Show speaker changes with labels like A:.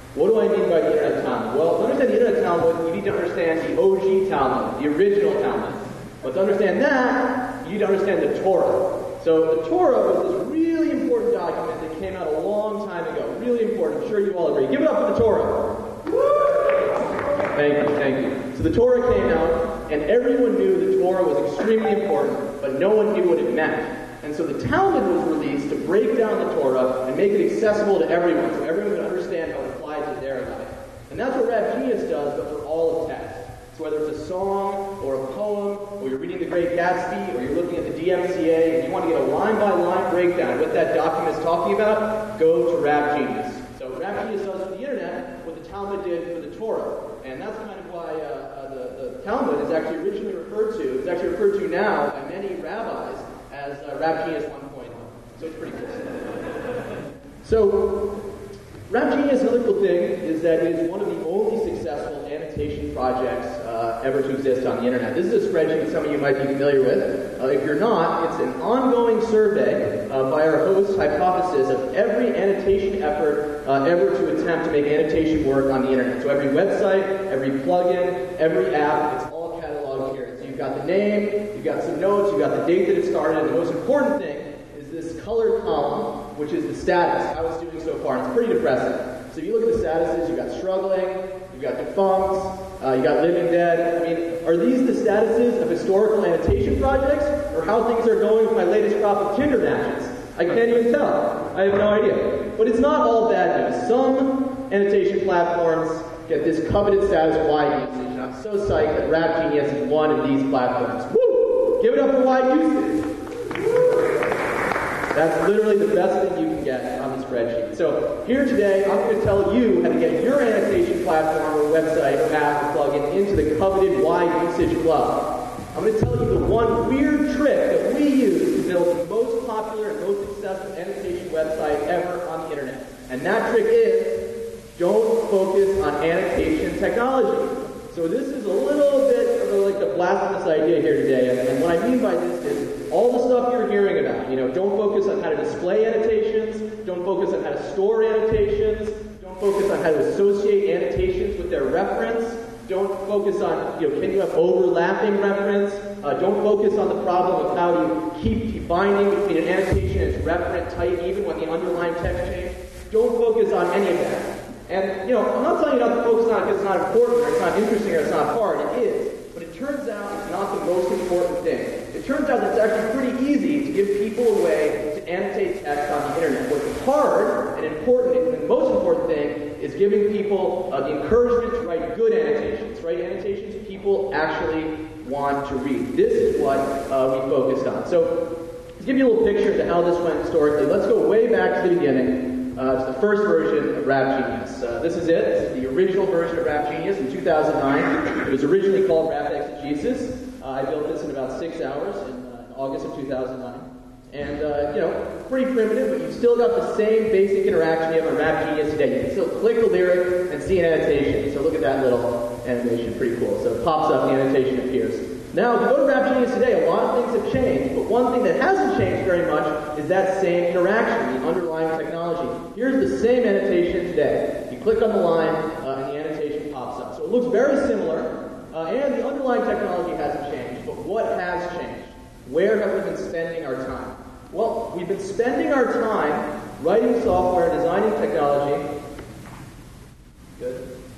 A: What do I mean by the internet Talmud? Well, to understand the internet Talmud, you need to understand the OG Talmud, the original Talmud. But to understand that, you need to understand the Torah. So the Torah was this really important document that came out a long time ago. Really important. I'm sure you all agree. Give it up for the Torah. Thank you, thank you. So the Torah came out, and everyone knew the Torah was extremely important, but no one knew what it meant. And so the Talmud was released to break down the Torah and make it accessible to everyone, so everyone could understand how it applied to their life. And that's what Rap Genius does, but for all of text. So whether it's a song or a poem, or you're reading The Great Gatsby, or you're looking at the DMCA, and you want to get a line-by-line breakdown of what that document is talking about, go to Rap Genius. So Rap Genius does for the internet what the Talmud did for the Torah. And that's kind of why uh, uh, the, the Talmud is actually originally referred to, it's actually referred to now by many rabbis as uh, Rap Genius 1.0. So it's pretty cool. So Rap Genius, another cool thing, is that it is one of the only successful annotation projects uh, ever to exist on the internet. This is a spreadsheet some of you might be familiar with. Uh, if you're not, it's an ongoing survey uh, by our host Hypothesis of every annotation effort uh, ever to attempt to make annotation work on the internet. So every website, every plugin, every app, it's all cataloged here. So you've got the name, you've got some notes, you've got the date that it started, and the most important thing is this color column, which is the status, how it's doing so far. It's pretty depressing. So if you look at the statuses, you've got struggling, you've got defunct, uh, you got living dead. I mean, are these the statuses of historical annotation projects, or how things are going with my latest crop of Tinder matches? I can't even tell. I have no idea. But it's not all bad news. Some annotation platforms get this coveted status wide usage, I'm so psyched that Rap Genius is one of these platforms. Woo! Give it up for wide usage. That's literally the best thing you can get on the spreadsheet. So here today, I'm going to tell you how to get your annotation platform or website app or plugin into the coveted wide usage club. I'm going to tell you the one weird trick that we use to build the most popular and most successful annotation website ever on the internet. And that trick is don't focus on annotation technology. So this is a little bit of a, like a blasphemous idea here today. And, and what I mean by this is all the stuff you're hearing about. You know, don't focus on how to display annotations. Don't focus on how to store annotations. Don't focus on how to associate annotations with their reference. Don't focus on, you know, can you have overlapping reference? Uh, don't focus on the problem of how you keep defining between an annotation and its referent type even when the underlying text changes. Don't focus on any of that. And, you know, I'm not telling you not to focus on it because it's not important or it's not interesting or it's not hard. It is. But it turns out it's not the most important thing. It turns out it's actually pretty easy to give people a way to annotate text on the internet. What's hard and important, and the most important thing, is giving people uh, the encouragement to write good annotations, write annotations people actually want to read. This is what uh, we focused on. So, to give you a little picture of how this went historically, let's go way back to the beginning. Uh, it's the first version of Rap Genius. Uh, this is it. This is the original version of Rap Genius in 2009. It was originally called Rap Exegesis. Uh, I built this in about six hours in, uh, in August of 2009. And, uh, you know, pretty primitive, but you've still got the same basic interaction you have on Rap Genius today. You can still click the lyric and see an annotation. So look at that little animation. Pretty cool. So it pops up, the annotation appears. Now, if you go to Rap Genius today, a lot of things have changed, but one thing that hasn't changed very much is that same interaction, the underlying technology. Here's the same annotation today. You click on the line, uh, and the annotation pops up. So it looks very similar, uh, and the underlying technology hasn't changed, but what has changed? Where have we been spending our time? Well, we've been spending our time writing software, designing technology. Good.